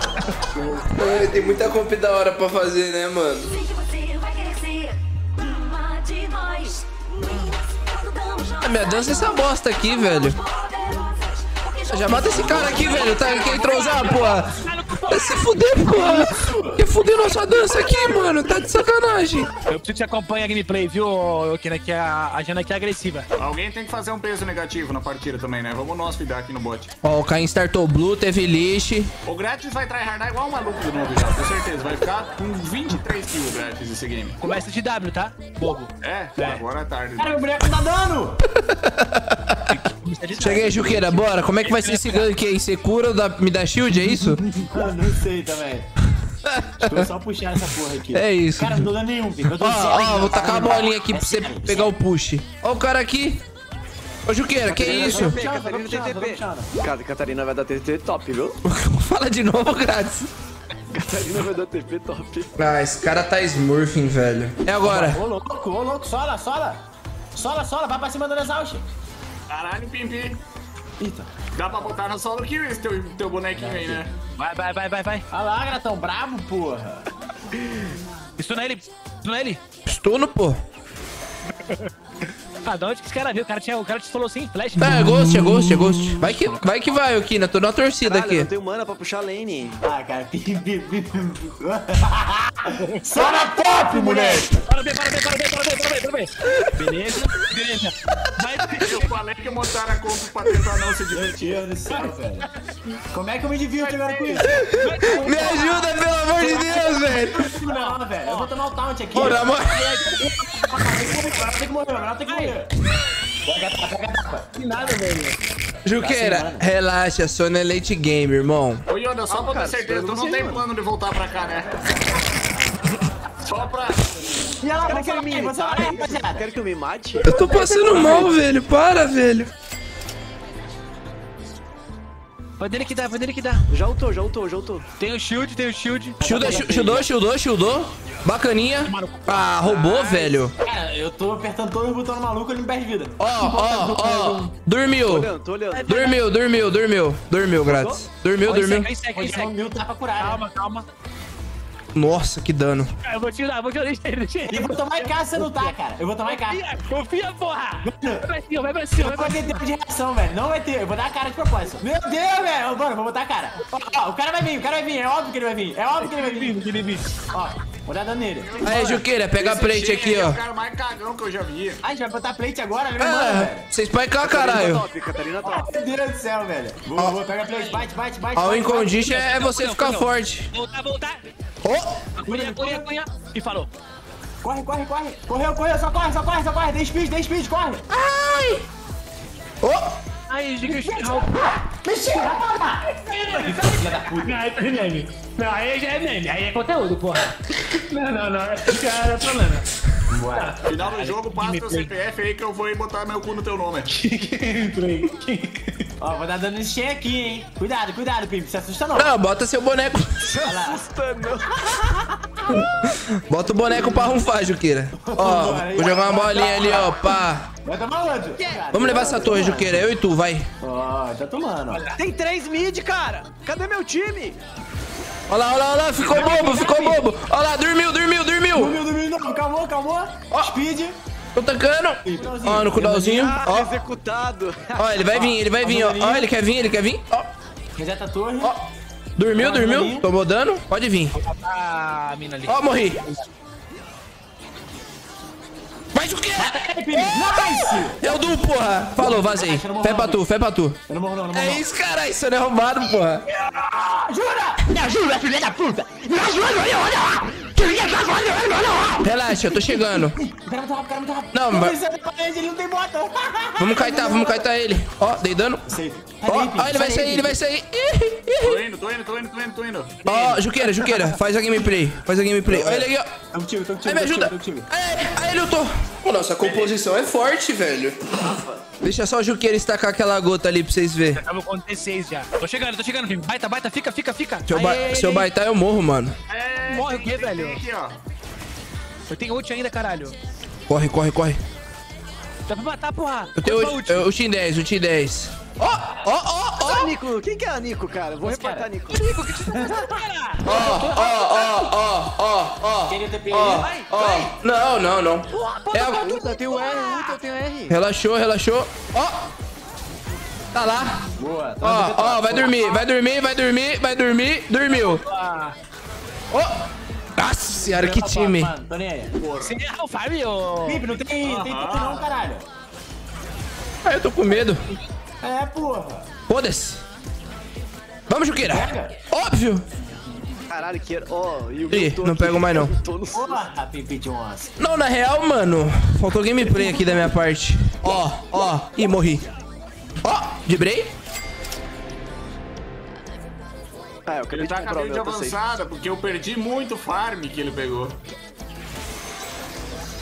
Mano, tem muita comp da hora pra fazer, né, mano? A minha dança é essa bosta aqui, velho. Já mata esse cara aqui, velho. Tá, quer entrosar, porra? Vai se fuder, porra. Quer fuder nossa dança aqui, mano. Tá de sacanagem. Eu preciso que você acompanhe a gameplay, viu, Kina? Que a, a Jana aqui é agressiva. Alguém tem que fazer um peso negativo na partida também, né? Vamos nós fidar aqui no bot. Ó, o Caim startou blue, teve lixo. O Grátis vai tryhardar igual um maluco de novo já, com certeza. Vai ficar com 23 kills o Grátis esse game. Começa de W, tá? Bobo. É, agora é tarde. Cara, meu boneco tá dando! Cheguei, Juqueira, bora. Como é que vai ser esse gank aí? Você cura ou dá- me dá shield, é isso? Ah, não sei também. Tô só puxando essa porra aqui. É isso. Cara, não tô dando nenhum, filho. Eu tô Ó, ó, vou tá? tacar a bolinha aqui É pra você sério, pegar o push. Ó o cara aqui. Ô, Juqueira, que isso? TP, Catarina tem TP. Cara, Catarina vai dar TP top, viu? Fala de novo, grátis. Catarina vai dar TP top. Ah, esse cara tá smurfing, velho. É agora. Ô, louco, ô, louco, sola, sola. Sola, sola, vai pra cima do exaust. Caralho, Pimpi. Eita. Dá pra botar no solo kill esse teu, teu bonequinho aí, né? Vai, vai, vai, vai, vai. Olha lá, gratão, bravo, porra. Estuna ele. Estuna ele. Stuno, pô. Ah, de onde que esse cara viu? O cara, tinha, o cara te falou sem flash. É, ghost, é ghost, é ghost. Vai que vai, que vai Okina. Tô na torcida Caralho, eu não aqui. tenho mana pra puxar lane. Ah, cara. Só na top, moleque! Para bem, para bem, para bem, bem. Beleza, beleza. Vai, Eu falei que montaram a conta pra tentar não se divertir. Meu Deus do céu, velho. Como é que eu me divirto agora com isso? Me ajuda, pelo amor de Deus, velho. Não, velho. Eu vou tomar o taunt aqui. Na moral. Tem que morrer, mano. Tem que morrer. Pega a tapa, pega a tapa. Que nada, velho. Juqueira, relaxa, Sony é late game, irmão. Ô, Yoda, só pra cara, ter certeza, eu tu não tem plano de voltar pra cá, né? Só pra... E vai vou querer falar me rapaziada. Quero que eu me mate? Eu tô passando mal, velho. Para, velho. Vai dele que dá, vai dele que dá. Já ultou, já ultou, já ultou. Tem o shield, tem o shield. Shieldou, shieldou, shieldou, shieldou. Bacaninha. Ah, roubou, velho. Cara, eu tô apertando todos os botões maluco, ele me perde vida. Ó, ó, ó. Dormiu. Olhando, tô olhando. Dormiu, dormiu, dormiu. Dormiu, grátis. Dormiu, dormiu. Tá né? Calma, calma. Nossa, que dano. Ah, Eu vou tirar, eu vou tirar. Deixa ele, deixa E ele. vou tomar em casa se você não tá, cara. Eu vou tomar em casa. Confia, confia, porra. Vai pra cima, vai pra cima, Não vai vai ter tempo de reação, velho. Não vai ter. Eu vou dar a cara de propósito. Meu Deus, velho. Mano, eu vou botar a cara. Ó, ó, o cara vai vir, o cara vai vir. É óbvio que ele vai vir. É óbvio que ele vai vir. Ó, vou dar dano nele. Aí, Juqueira, pega a plate aqui, É ó. o cara mais cagão que eu já vi. Ai, a gente vai botar plate agora, meu irmão, velho. É, vocês podem cá, Catarina caralho. top, Catarina top. Meu Deus do céu, velho. Vou, vou pegar plate. Bate, bate, bate. All bate, in bate. condition é você ficar forte. Voltar, voltar. Cunha, cunha, cunha. E falou. Corre, corre, corre. Correu, correu. Só corre, só corre, só corre. Dei speed, dei speed, corre. ó. Aí, diga Mentira, Filha da puta. Não, aí é. Não, aí já é meme. Aí é conteúdo, porra. Não, não, não. Esse cara é problema. Bora. Final do jogo, passa teu CPF aí que eu vou ir botar meu cu no teu nome. Entrei. Ó, vou dar dano cheio aqui, hein. Cuidado, cuidado, Pimp. Se assusta não. Não, bota seu boneco. Olha lá. Bota o boneco pra ronfar, Juqueira. Ó, vou jogar uma bolinha ali, ó, pá. Vai tomar outro. Vamos levar essa torre, Juqueira. Eu e tu, vai. Ó, tá tomando. ó. Tem três mid, cara. Cadê meu time? Olha lá, olha lá, olha lá. Ficou bobo, ficou bobo. Olha lá, dormiu, dormiu, dormiu. Dormiu, dormiu, não. Calmou, calmou. Speed. Tô tancando. Ó, no cooldownzinho. Ah, Ó, executado. ó, ele vai vir, ele vai vir, ó. Ó, ele quer vir, ele quer vir. Ó, Reseta a torre. dormiu, dormiu. Tomou dano. Pode vir. Ah, a mina ali. Ó, morri. Vai, Juqueira. Nice! É o Du, porra. Falou, vazei. Fé pra tu, fé pra tu. Eu não morro, não, não morro. É isso, cara. Isso não é roubado, porra. Relaxa, eu tô chegando. O cara é muito rápido, o cara é muito rápido. Não, Não, mas- tem bota. Vamos kaitar, vamos kaitar ele. Ó, dei dano. Safe. Ó, ó, ele vai sair, ele vai sair. Ih, ih. Tô indo, tô indo, tô indo, tô indo, tô indo. Ó, Juqueira, Juqueira, faz a gameplay. Faz a gameplay. Olha ele aqui, ó. Tô contigo, tô contigo. Aí me tô ajuda. tô. Aí, aí ele lutou. Pô, nossa, a composição é forte, velho. Deixa só o Juqueira estacar aquela gota ali pra vocês verem. Tava com 16 já. Tô chegando, tô chegando, filho. Baita, baita, fica, fica, fica. Se eu, ba eu baitar, eu morro, mano. É, Morre o quê, que- velho? Aqui, ó. Eu tenho ult ainda, caralho. Corre, corre, corre. Dá pra matar, porra. Eu tenho ult? eu- o Team 10, o Team 10. Ó, ó, ó, ó. Ah, Nico, quem que é a Nico, cara? Vou reportar a Nico. Ó, ó, ó, ó, ó, ó. Queria ter PL. Ó, Vai, ó. Não, não, não. É a- eu tenho R, eu tenho R. Relaxou, relaxou. Ó. Tá lá. Boa. tá Ó, ó, vai dormir, vai dormir, vai dormir, vai dormir. Dormiu. Ó. Senhora, que time. Mano, tô nem aí. Você é o Fábio. Pipe, não tem, tem tudo não, caralho. Ah, eu tô com medo. É, porra. Foda-se. Vamos, Juqueira. Pega. Óbvio. Caralho, que. Ó, e o Ih, não aqui, pego mais, não. no... Porra, Pipe Jones. Não, na real, mano, faltou gameplay aqui da minha parte. Ó, ó. Ih, morri. Ó, dibrei. Ah, eu Ele de tá com a comprar o build meu, tô safe. avançada, porque eu perdi muito farm que ele pegou. Tô